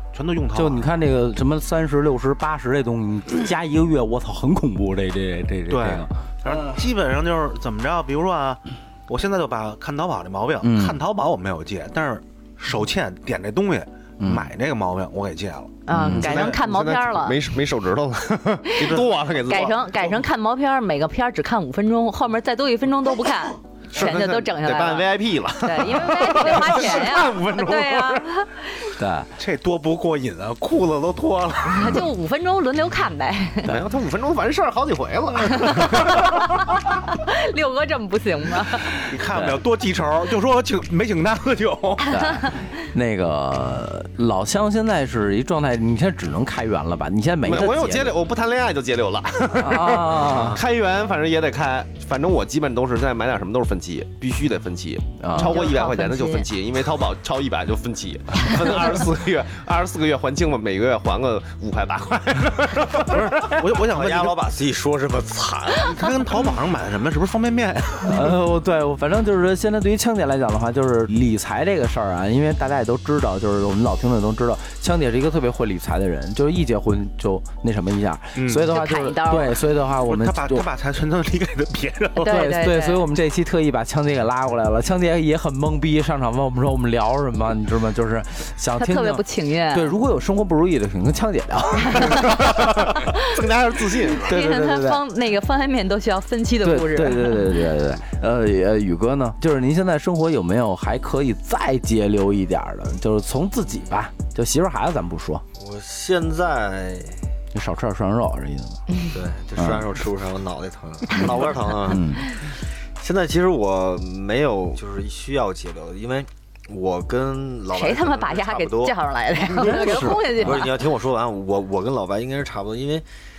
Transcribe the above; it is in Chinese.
全都用淘宝。就你，看这个什么三十六十八十这东西，你加一个月，我操，很恐怖。这这这这这对个，然后基本上就是怎么着，比如说啊，我现在就把看淘宝这毛病，嗯看淘宝我没有戒，但是手欠点这东西、嗯买这个毛病我给戒了。啊嗯，改成看毛片儿了。没手没手指头了，剁了给自己改成改成看毛片儿，每个片儿只看五分钟，后面再多一分钟都不看，钱就都整下得来办了。 VIP 了。对，因为 VIP 得花钱 呀，看五分钟对啊呀、对，这多不过瘾啊！裤子都脱了，就五分钟轮流看呗。 没哎有，他五分钟完事儿好几回了。六哥这么不行吗？ 你看不了，多记仇，就说我请没请他喝酒。那个老乡现在是一状态，你现在只能开源了吧？你现在没没得我有节节流，我不谈恋爱就节流了。啊 开源反正也得开，反正我基本都是在买点什么都是分期，必须得分期，啊超过就一是百靠块钱的分就分期，因为淘宝超一百就分期，分二十四个 月，二十四个月还清吧，每个月还个五块八块。我我想我问你家，老把自己说这么惨， 他跟淘宝上买的什么？是不是方便面？呃，我对我反正就是说现在对于枪姐来讲的话，就是理财这个事儿啊，因为大家也都知道，就是我们老听的都知道，枪姐是一个特别会理财的人，就是一结婚就那什么一下，所以的话就就砍是一刀对，所以的话我们他把就他把财全都理给了别人了。对 对哦对，所以我们这期特意把枪姐给拉过来了，枪姐也很懵逼，上场问我们说我们聊什么，你知道吗？就是想他听特别听不。情愿。对，如果有生活不如意的，请跟枪姐聊。增加点自信。对对毕竟对他对对。方那个方便面都需要分期的对故事。对对对对对对，呃也宇哥呢，就是您现在生活有没有还可以再节流一点儿的？就是从自己吧，就媳妇儿孩子咱不说，我现在就少吃点涮羊肉是这意思吗？对这涮肉吃不上，我脑袋疼，脑瓜疼啊。 现在其实我没有就是需要节流的，因为我跟老白 谁他妈把可能是丫差给不多叫上 来的呀？给他轰下去不是，你吧！要听我说完，我我跟老白应该是差不多，因为